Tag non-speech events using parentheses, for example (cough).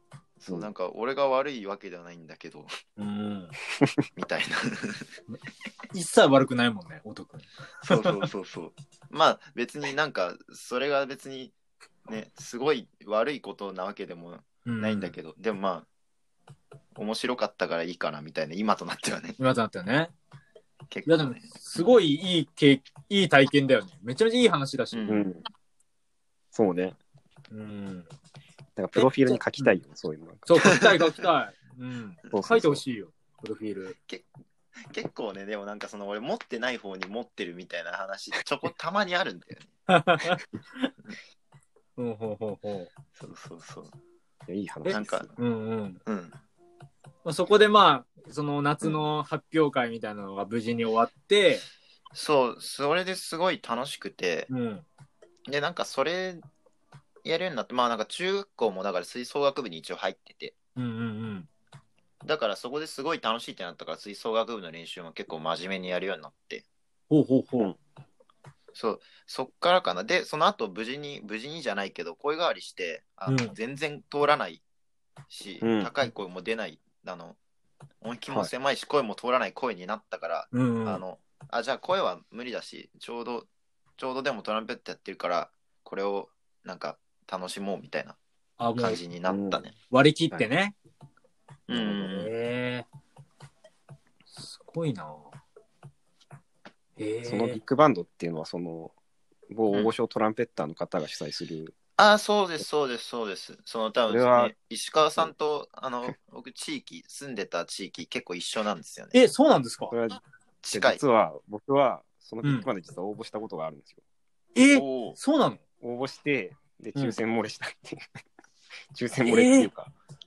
そう、なんか、俺が悪いわけではないんだけ (laughs) ど、うん。みたいな。一切悪くないもんね、おとくん。そうそうそうそう。 (laughs) まあ、別になんか、それが別に、ね、すごい悪いことなわけでもうないんだけど、でもまあ、面白かったからいいかな、みたいな、今となってはね。今となったよね。結いや、で構もね。、すごいいい経、いい体験だよね。めちゃめちゃいい話だし。うんうん。そうね。うん。なんかプロフィールに書きたいよ、そういうのなんか。そう、書きたい、書きたい。うん。そうそうそう書いてほしいよ、プロフィール。結構ね、でもなんかその、俺持ってない方に持ってるみたいな話、ちょこたまにあるんだよね。うん、ほうほうほそうそうそう。いやいい話。なんか、う。うんうん。うん。まあ、そこでまあ、その夏の発表会みたいなのが無事に終わって、そう、それですごい楽しくて、うん。で、なんかそれやるようになって、まあなんか中学校もだから吹奏楽部に一応入ってて、うんうんだからそこですごい楽しいってなったから吹奏楽部の練習も結構真面目にやるようになって、うん。ほうほうほう。そう、そっからかな。で、その後、無事に、無事にじゃないけど、声変わりして、あのうん全然通らないし、うん高い声も出ない、あの、音域も狭いし、声も通らない声になったから、うんうん。あの、あ、じゃあ声は無理だし、ちょうど、ちょうどでもトランペットやってるから、これを、なんか、楽しもうみたいなあ、もう感じになったね。割り切ってね。うん。うんへえ。すごいなへえ。そのビッグバンドっていうのは、その、某大御所トランペッターの方が主催する、あ、そうです、そうです、そうです。その多分、これはね、石川さんと、あの、僕、地域、住んでた地域、結構一緒なんですよね。え、そうなんですかこれは、近い。実は、僕は、そのビッグバンド実は応募したことがあるんですよ。え、おーそうなの応募して、で、うん抽選漏れしたっていう。抽選漏れっていうか、